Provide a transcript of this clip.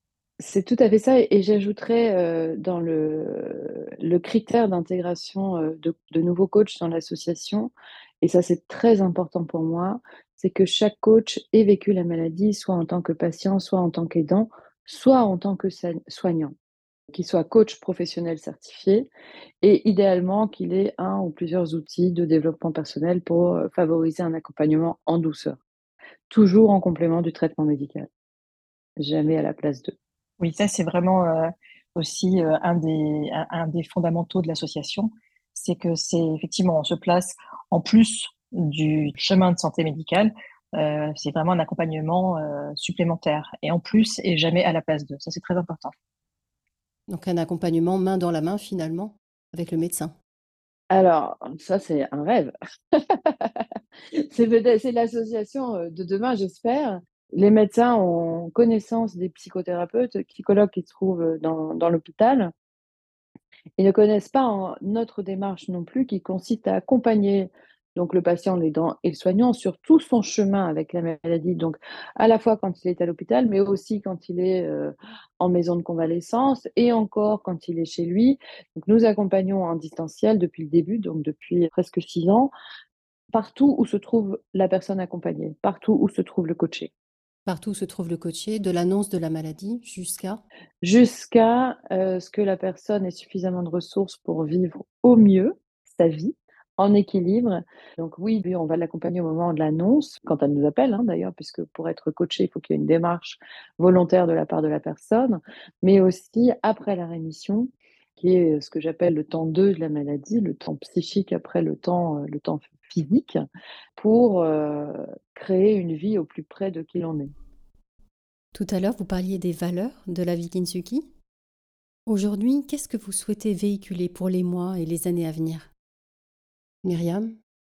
C'est tout à fait ça, et j'ajouterais dans le, critère d'intégration de, de, nouveaux coachs dans l'association, et ça c'est très important pour moi, c'est que chaque coach ait vécu la maladie, soit en tant que patient, soit en tant qu'aidant, soit en tant que soignant, qu'il soit coach professionnel certifié, et idéalement qu'il ait un ou plusieurs outils de développement personnel pour favoriser un accompagnement en douceur, toujours en complément du traitement médical, jamais à la place d'eux. Oui, ça c'est vraiment euh, aussi euh, un, des, un, des fondamentaux de l'association, c'est que c'est effectivement, on se place en plus du chemin de santé médicale, euh, c'est vraiment un accompagnement supplémentaire et en plus et jamais à la place d'eux. Ça c'est très important. Donc un accompagnement main dans la main finalement avec le médecin. Alors, ça, c'est un rêve. c'est l'association de demain, j'espère, les médecins ont connaissance des psychothérapeutes, psychologues qui se trouvent dans, l'hôpital. Ils ne connaissent pas notre démarche non plus qui consiste à accompagner donc le patient, et le soignant sur tout son chemin avec la maladie, donc à la fois quand il est à l'hôpital, mais aussi quand il est en maison de convalescence et encore quand il est chez lui. Nous accompagnons en distanciel depuis le début, donc depuis presque six ans, partout où se trouve la personne accompagnée, partout où se trouve le coaché. Partout se trouve le coaché, de l'annonce de la maladie jusqu'à Jusqu'à ce que la personne ait suffisamment de ressources pour vivre au mieux sa vie, en équilibre. Donc oui, on va l'accompagner au moment de l'annonce, quand elle nous appelle hein, d'ailleurs, puisque pour être coaché, il faut qu'il y ait une démarche volontaire de la part de la personne, mais aussi après la rémission, qui est ce que j'appelle le temps 2 de la maladie, le temps psychique après le temps, le temps physique pour euh, créer une vie au plus près de qui l'on est. Tout à l'heure, vous parliez des valeurs de la vie Kinsuki. Aujourd'hui, qu'est-ce que vous souhaitez véhiculer pour les mois et les années à venir? Myriam?